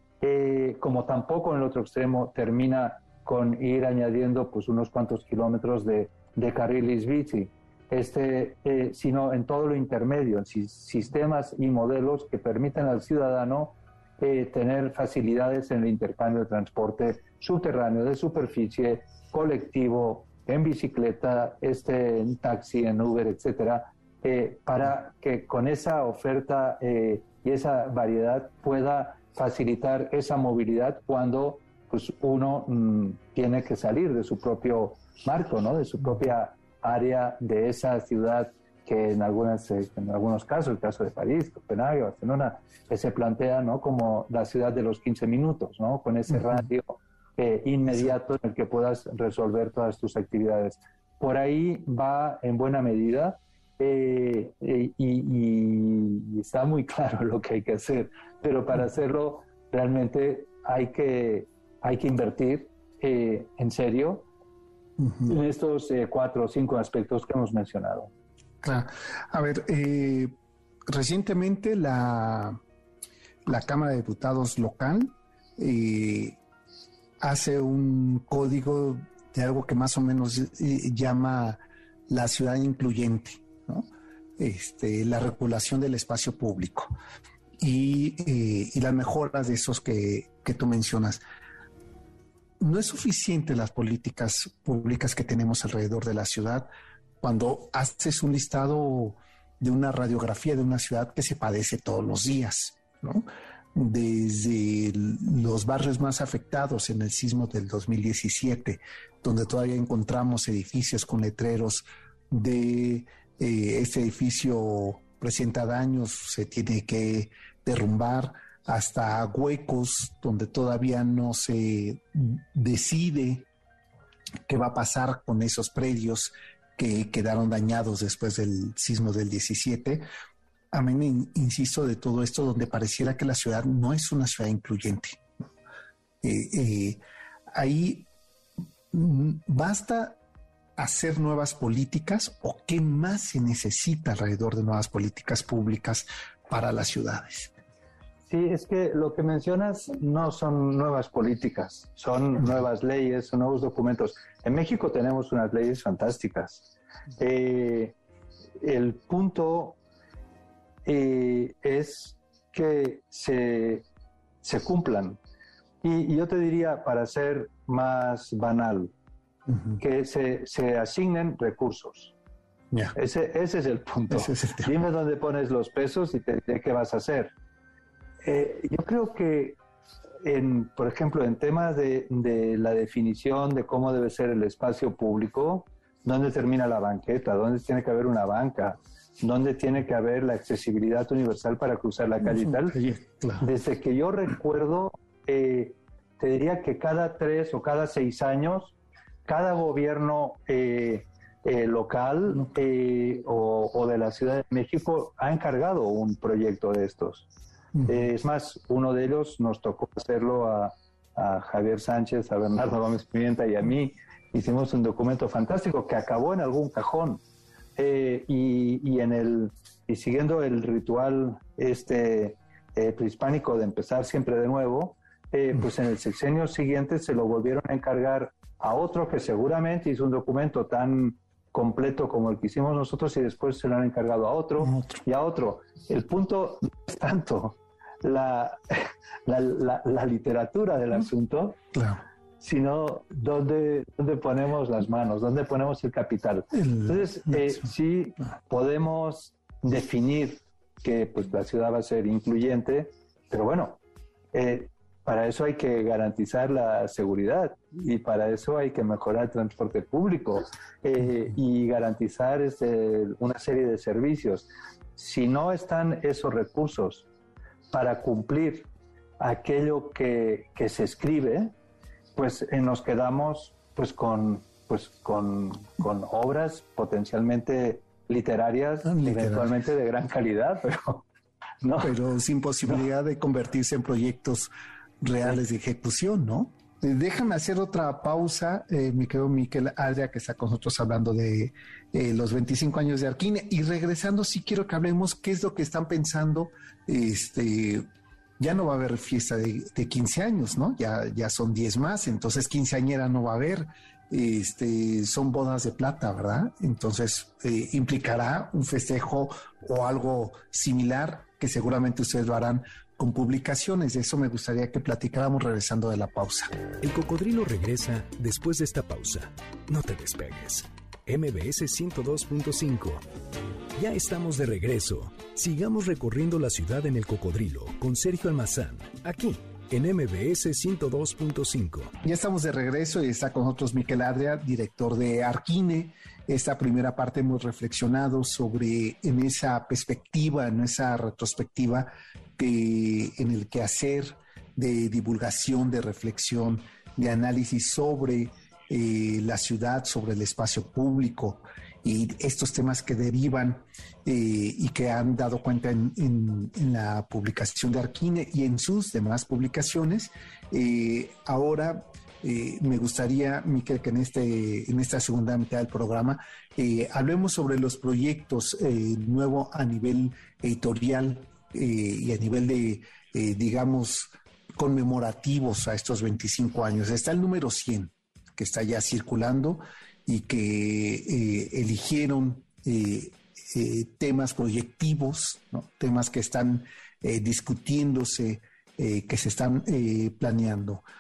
Eh, como tampoco en el otro extremo termina con ir añadiendo pues unos cuantos kilómetros de, de carriles bici, este, eh, sino en todo lo intermedio, en sistemas y modelos que permiten al ciudadano eh, tener facilidades en el intercambio de transporte subterráneo, de superficie, colectivo, en bicicleta, este, en taxi, en Uber, etcétera, para que con esa oferta y esa variedad pueda facilitar esa movilidad cuando pues, uno mm, tiene que salir de su propio marco, ¿no? de su propia área de esa ciudad que en, algunas, eh, en algunos casos, el caso de París, Copenhague, Barcelona, se plantea ¿no? como la ciudad de los 15 minutos, ¿no? con ese radio eh, inmediato en el que puedas resolver todas tus actividades. Por ahí va en buena medida eh, y, está muy claro lo que hay que hacer pero para hacerlo realmente hay que, hay que invertir eh, en serio en estos eh, cuatro o cinco aspectos que hemos mencionado. Claro. A ver, eh, recientemente la, la Cámara de Diputados local hace un código de algo que más o menos llama la ciudad incluyente, ¿no? este, la regulación del espacio público. Eh, y, las mejoras de esos que, tú mencionas. No es suficiente las políticas públicas que tenemos alrededor de la ciudad cuando haces un listado de una radiografía de una ciudad que se padece todos los días, Desde los barrios más afectados en el sismo del 2017, donde todavía encontramos edificios con letreros de eh, este edificio presenta daños, se tiene que derrumbar hasta huecos donde todavía no se decide qué va a pasar con esos predios que quedaron dañados después del sismo del 17. A mí me insisto de todo esto donde pareciera que la ciudad no es una ciudad incluyente. Eh, eh, ahí mm, basta hacer nuevas políticas o qué más se necesita alrededor de nuevas políticas públicas para las ciudades. Sí, es que lo que mencionas no son nuevas políticas, son nuevas leyes, son nuevos documentos. En México tenemos unas leyes fantásticas. Eh, el punto eh, es que se, se cumplan. Y, yo te diría, para ser más banal, que se, se, asignen recursos. Ese, ese, es el punto. Dime dónde pones los pesos y te diré qué vas a hacer. Eh, yo creo que, en, por ejemplo, en temas de, de, la definición de cómo debe ser el espacio público, dónde termina la banqueta, dónde tiene que haber una banca, dónde tiene que haber la accesibilidad universal para cruzar la calle y tal. Desde que yo recuerdo, eh, te diría que cada tres o cada seis años, cada gobierno eh, eh, local o, de la Ciudad de México ha encargado un proyecto de estos. Es más, uno de ellos nos tocó hacerlo a, a Javier Sánchez, a Bernardo Gómez Pimienta y a mí. Hicimos un documento fantástico que acabó en algún cajón eh, y, en el, y siguiendo el ritual este eh, prehispánico de empezar siempre de nuevo, eh, pues en el sexenio siguiente se lo volvieron a encargar a otro que seguramente hizo un documento tan completo como el que hicimos nosotros y después se lo han encargado a otro, y a otro. El punto no es tanto la, la, literatura del asunto, claro sino dónde, dónde ponemos las manos, dónde ponemos el capital. Entonces, eh, sí podemos definir que pues, la ciudad va a ser incluyente, pero bueno, eh, para eso hay que garantizar la seguridad y para eso hay que mejorar el transporte público eh, y garantizar este, una serie de servicios. Si no están esos recursos para cumplir aquello que, que se escribe, pues eh, nos quedamos pues con, pues con, obras potencialmente literarias, ah, eventualmente de gran calidad, pero no. Pero sin posibilidad de convertirse en proyectos reales de ejecución, ¿no? Eh, déjame hacer otra pausa, eh, mi querido Miquel Adria, que está con nosotros hablando de eh, los 25 años de Arquine. Y regresando, sí quiero que hablemos qué es lo que están pensando este, ya no va a haber fiesta de, de 15 años, ¿no? Ya, ya son 10 más, entonces quinceañera no va a haber, este, son bodas de plata, ¿verdad? Entonces eh, implicará un festejo o algo similar que seguramente ustedes lo harán con publicaciones. De eso me gustaría que platicáramos regresando de la pausa. El cocodrilo regresa después de esta pausa. No te despegues. MBS 102.5. Ya estamos de regreso. Sigamos recorriendo la ciudad en el cocodrilo con Sergio Almazán, aquí en MBS 102.5. Ya estamos de regreso y está con nosotros Miquel Adria, director de Arquine. Esta primera parte hemos reflexionado sobre en esa perspectiva, en esa retrospectiva en el quehacer de divulgación, de reflexión, de análisis sobre eh, la ciudad, sobre el espacio público, y estos temas que derivan eh, y que han dado cuenta en, la publicación de Arquine y en sus demás publicaciones. Eh, ahora me gustaría, Miquel, que en, este, en esta segunda mitad del programa hablemos sobre los proyectos nuevo a nivel editorial y a nivel de, digamos, conmemorativos a estos 25 años. Está el número 100 que está ya circulando y que eh, eligieron eh, eh, temas proyectivos, temas que están discutiéndose, que se están planeando